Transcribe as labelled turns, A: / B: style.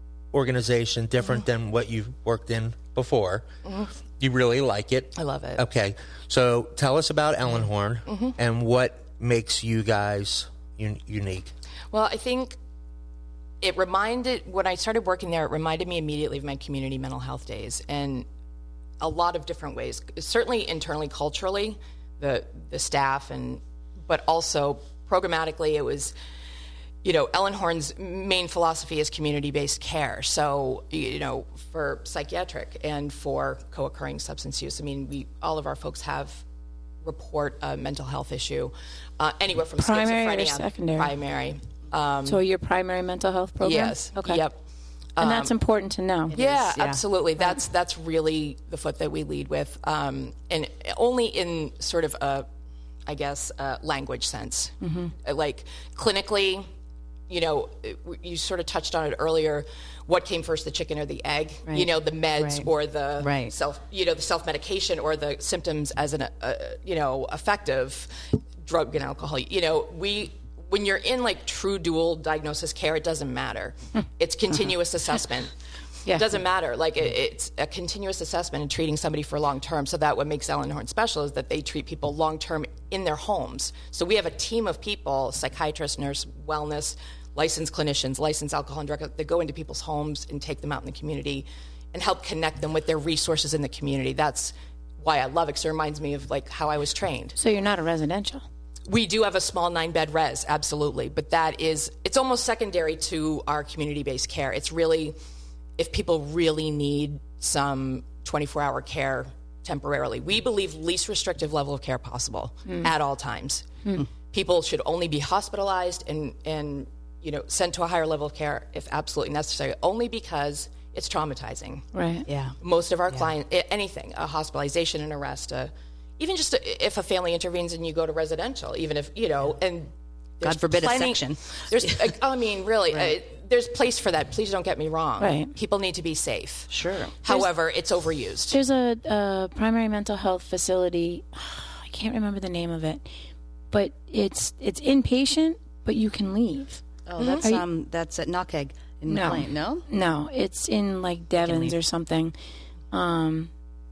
A: organization, different than what you've worked in before. You really like it.
B: Mm-hmm. I love it. Mm-hmm.
A: Okay, so tell us about Allen Horn and what makes you guys un- unique.
B: Well, I think it reminded when I started working there, it reminded me immediately of my community mental health days and a lot of different ways. Certainly internally, culturally, the the staff and but also programmatically it was you know, Ellen Horn's main philosophy is community based care. So, you know, for psychiatric and for co occurring substance use, I mean, we all of our folks have report a mental health issue, uh, anywhere from
C: Primary or
B: schizophrenia,
C: secondary?
B: primary. Um,
C: So your primary mental health program?
B: yes. Um,
C: Okay.
B: Yep.
C: And that's important to know.
B: Yeah, absolutely. That's that's really the foot that we lead with, um, and only in sort of a, I guess, a language sense.
D: Mm-hmm.
B: Uh, Like clinically, you know, it- you sort of touched on it earlier. What came first, the chicken or the egg? You know, the meds
D: Right.
B: or the
D: Right.
B: self, you know, the self medication or the symptoms as an, uh, you know, effective drug and alcohol. You know, we. When you're in like true dual diagnosis care, it doesn't matter. It's continuous assessment. It doesn't matter. Like it, it's a continuous assessment and treating somebody for long term. So that what makes Ellen Horn special is that they treat people long term in their homes. So we have a team of people: psychiatrists, nurse, wellness, licensed clinicians, licensed alcohol and drug that go into people's homes and take them out in the community and help connect them with their resources in the community. That's why I love it. 'cause it reminds me of like how I was trained.
C: So you're not a residential.
B: We do have a small nine bed res, absolutely, but that is it's almost secondary to our community based care. It's really if people really need some 24 hour care temporarily. We believe least restrictive level of care possible
C: Hmm.
B: at all times. People should only be hospitalized and and you know sent to a higher level of care if absolutely necessary, only because it's traumatizing
C: Right. Yeah.
B: most of our client clients anything a hospitalization an arrest a, even just a, if a family intervenes and you go to residential even if you know and there's
D: forbid a section.
B: there's like, i mean really uh, there's place for that please don't get me wrong
C: Right.
B: people need to be safe
D: Sure.
B: however it's overused
C: There's a, uh primary mental health facility. I can't remember the name of it, but it's it's inpatient, but you can leave.
D: Oh, that's um, that's at Knockeg in
C: No.
D: McLean. No,
C: No, it's in like Devon's or something. Um,